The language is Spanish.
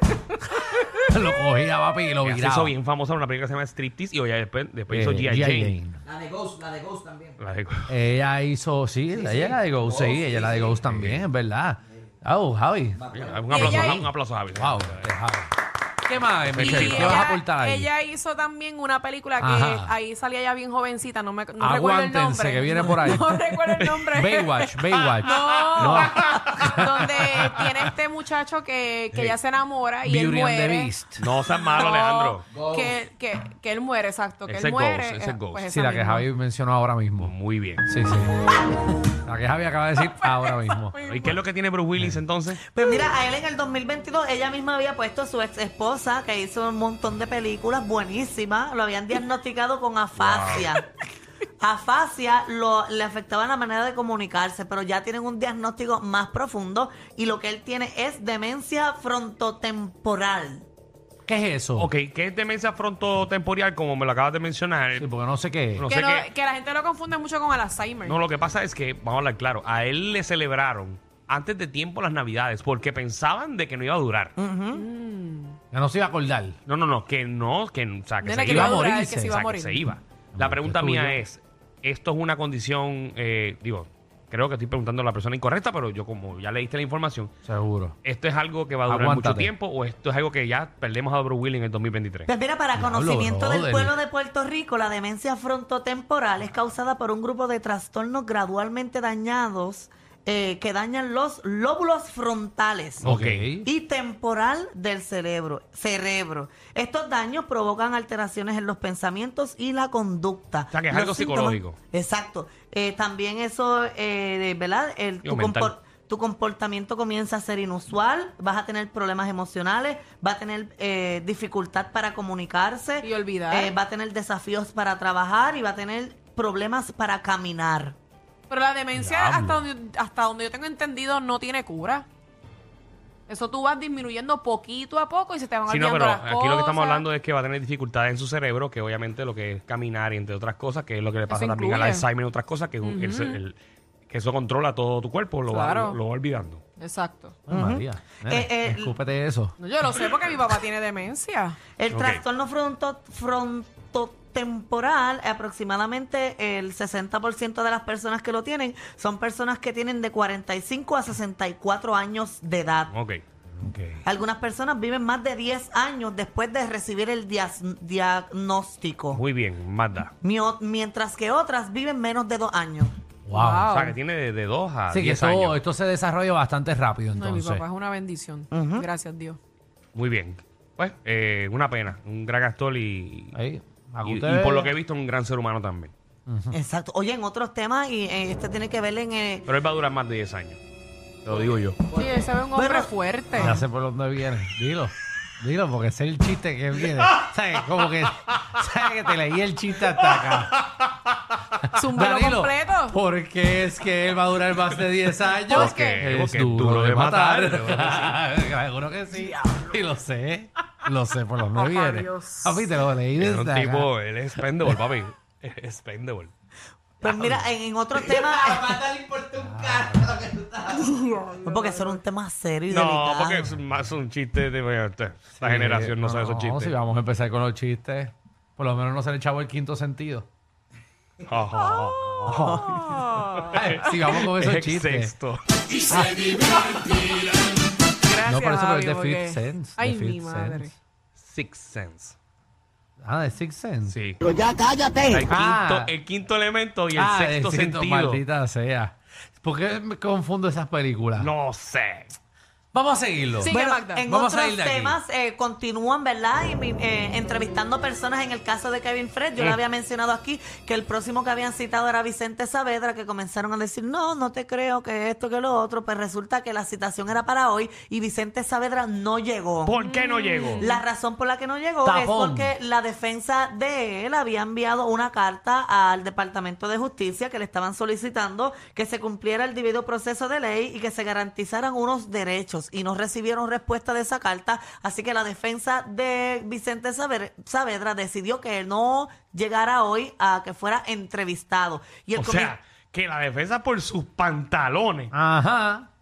lo cogía, papi, y lo Ella se viraba. hizo bien famosa en una película que se llama Striptease y oye, después, después Eh, Pues hizo G.I. G.I. Jane. Jane. La de- Ella hizo, sí, ella la de Ghost, sí, ella la de Ghost también, es verdad. Oh, Javi. un aplauso, ella- un aplauso, Javi. Wow, qué Javi. ¿Qué más, Y Michelle? ¿Qué ella- vas a aportar ahí? Ella hizo también una película que Ajá. ahí salía ya bien jovencita, no me no recuerdo el Aguántense, nombre. que viene por ahí. No recuerdo el nombre. Ah, Baywatch, Baywatch. No. No. Donde tiene este muchacho que, que ya se enamora y él Beauty and muere. the Beast. No seas malo, No, Alejandro. Que, que, que él muere, exacto. Que Ese él es muere. Ghost, ese es eh, Ghost. pues Sí, esa la que misma. Javi mencionó ahora mismo. Muy bien. Sí, sí. La que Javi acaba de decir ahora mismo. ¿Y qué es lo que tiene Bruce Willis Eh. entonces? Pues mira, a él en el 2022 ella misma había puesto a su ex esposa, que hizo un montón de películas buenísimas, lo habían diagnosticado con afasia. Afasia lo, le afectaba la manera de comunicarse, pero ya tienen un diagnóstico más profundo y lo que él tiene es demencia frontotemporal. ¿Qué es eso? Ok, ¿qué es demencia frontotemporal como me lo acabas de mencionar? Sí, porque no sé qué. es. No Que, sé no- qué- que la gente lo confunde mucho con el Alzheimer. No, lo que pasa es que, vamos a hablar claro, a él le celebraron antes de tiempo las navidades porque pensaban de que no iba a durar. Mm. Ya no se iba a acordar. No, no, no, que no, que, o sea, que Nena, se que iba. iba a durar, morirse, que O se iba a sea, que morir. se iba. La Hombre, pregunta qué mía tuyo. es, ¿esto es una condición, eh, digo, creo que estoy preguntando a la persona incorrecta, pero yo como ya leíste la información, Seguro. ¿esto es algo que va a durar mucho Aguántate. tiempo o esto es algo que ya perdemos a Bruce Willis en el 2023? Pues mira, para Diablo, conocimiento del brother. pueblo de Puerto Rico, la demencia frontotemporal es causada por un grupo de trastornos gradualmente dañados eh, que dañan los lóbulos frontales Ok. y temporal del cerebro. cerebro. Estos daños provocan alteraciones en los pensamientos y la conducta. O sea, que es Los algo psicológico. Exacto. Eh, también eso, eh, ¿verdad? El, tu, Digo, mental. compor- tu comportamiento comienza a ser inusual, vas a tener problemas emocionales, va a tener eh, dificultad para comunicarse. Y olvidar. eh, va a tener desafíos para trabajar y va a tener problemas para caminar. Pero la demencia, Diablo. hasta donde, hasta donde yo tengo entendido, no tiene cura. Eso tú vas disminuyendo poquito a poco y se te van Sí, no, olvidando pero las aquí lo que estamos cosas. hablando es que va a tener dificultades en su cerebro, que obviamente lo que es caminar y entre otras cosas, que es lo que le pasa Eso también al incluye. Alzheimer y otras cosas, que, el ce- el- que eso controla todo tu cuerpo, lo, va- Claro. lo, lo va olvidando. Exacto. Ay, María, nene, Eh, eh, escúpete eso. No, yo lo sé porque mi papá tiene demencia. El Ok. trastorno fronto- frontotemporal, aproximadamente el 60% de las personas que lo tienen son personas que tienen de 45 a 64 años de edad. Ok. Algunas personas viven más de 10 años después de recibir el dias- diagnóstico, Muy bien, Magda. Mio- mientras que otras viven menos de 2 años. Wow. O sea, que tiene de, de dos a Así que 10 esto, años. esto se desarrolla bastante rápido No, y mi entonces. papá es una bendición. Gracias, Dios. Muy bien. Pues, eh, una pena. Un gran actor y, Ahí, a y, y usted- por lo que he visto, un gran ser humano también. Exacto. Oye, en otros temas, y eh, este tiene que ver en... eh, Pero él va a durar más de 10 años. Te lo digo yo. Sí, ese es un hombre Pero- fuerte. Ya sé por dónde viene. Dilo. Dilo, porque ese es el chiste que viene. ¿Sabes? Como que. ¿Sabes que te leí el chiste hasta acá? Zúmbalo Danilo, completo. ¿por qué es que él va a durar más de 10 años? ¿Por qué? Es Porque es duro, de matar. Seguro que sí. Y lo sé. Lo sé por dónde viene. Dios. A mí te lo leí Es desde un acá. tipo, él es expendable, papi. Es expendable. Ah, Pues mira, en, en otros temas... Porque eso era un tema serio y No, delicado. porque es más un chiste de bueno, esta esta Sí, generación no, sabe esos chistes. Eh, si vamos a empezar con los chistes. Por lo menos no se le echaba el quinto sentido. Ja, ja, ja. Ay, si vamos con esos Es el chistes. sexto. Gracias, No, por eso, pero es Javi, de porque- Fifth Sense. Ay, de mi Fifth madre. Sense. Six Sense. Ah, de Sixth Sense. Sí. Ya cállate. El, Ah. quinto, el quinto elemento y el Ah, de sexto Sixth Sense, sentido. Maldita sea. ¿Por qué me confundo esas películas? No sé. Vamos a seguirlo. Sí. Sigue, Bueno, Magda. en Vamos a otros salir de aquí. temas eh, continúan, ¿verdad? Y, mi- eh, entrevistando personas en el caso de Kevin Fred. Mm. Yo le había mencionado aquí que el próximo que habían citado era Vicente Saavedra, que comenzaron a decir, no, no te creo que esto, que lo otro. Pues resulta que la citación era para hoy y Vicente Saavedra no llegó. ¿Por qué no llegó? La razón por la que no llegó es Tapón. porque la defensa de él había enviado una carta al Departamento de Justicia que le estaban solicitando que se cumpliera el debido proceso de ley y que se garantizaran unos derechos y no recibieron respuesta de esa carta, así que la defensa de Vicente Saber- Saavedra decidió que él no llegara hoy a que fuera entrevistado. Y el O comi- sea, que la defensa por sus pantalones. Ajá.